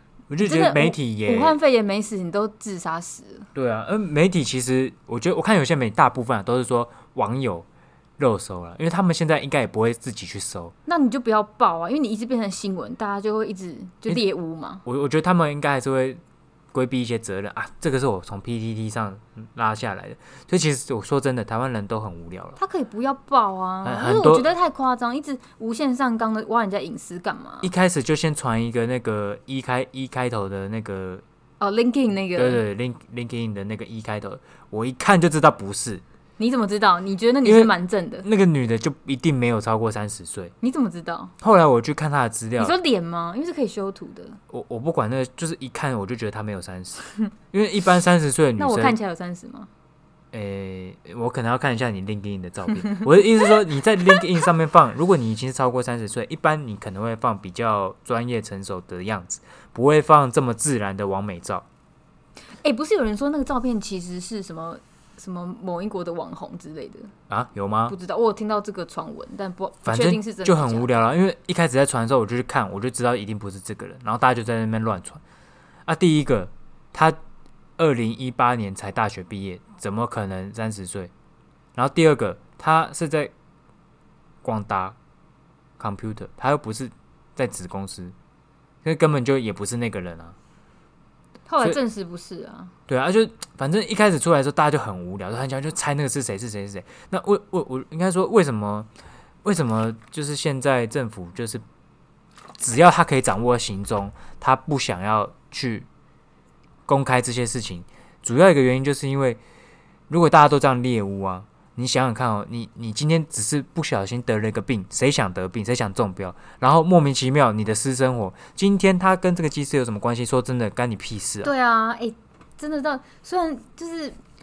我就觉真的得媒体也武汉肺炎没死，你都自杀死了，对啊，嗯，媒体其实我觉得我看有些媒大部分啊都是说网友肉搜了，因为他们现在应该也不会自己去搜。那你就不要报啊，因为你一直变成新闻，大家就会一直就诶猎巫嘛。我我觉得他们应该还是会规避一些责任啊，这个是我从 PTT 上拉下来的。所以其实我说真的，台湾人都很无聊了。他可以不要报啊，很因为很我多觉得太夸张，一直无限上纲的挖人家隐私干嘛一？开始就先传一个那个一开一开头的那个，哦，LinkedIn 那对对个，link LinkedIn 的那个一开头，我一看就知道不是你怎么知道？你觉得你因是为蛮正的，那个女的，就一定没有超过三十岁。你怎么知道？后来我去看她的资你料，说脸吗？因为是可以修图的。我我不管那个，就是一看我就觉得她没有三十， 因为一般三十岁的女那我生，看起来有三十吗？诶、我可能要看一下你 LinkedIn 的照片。我的意思是说，你在 LinkedIn 上面放， 如果你已经超过三十岁，一般你可能会放比较专业成熟的样子，不会放这么自然的完美照。哎、不是有人说那个照片其实是什么什么某一国的网红之类的，啊，有吗不？知道。我有听到这个传闻，但不不反确定正是真的就很假无的。聊了，因为一开始在传的时候，我就去看，我就知道一定不是这个人，然后大家就在那边乱传。啊，第一个，他二零一八年才大学毕业，怎么可能三十岁？然后第二个，他是在广达 computer，他又不是在子公司，那根本就也不是那个人啊。后来所以证实不是啊，对啊，就反正一开始出来的时候，大家就很无聊，就很想就猜那个是谁是谁是谁。那为我我应该说为什么为什么就是现在政府就是只要他可以掌握行踪，他不想要去公开这些事情，主要一个原因就是因为如果大家都这样猎物啊，你想想看哦，你你今天只是不小心得了一个病，谁想得病，谁想中标，然后莫名其妙你的私生活，今天他跟这个机制有什么关系？说真的，干你屁事啊！对啊，哎、真的到虽然就是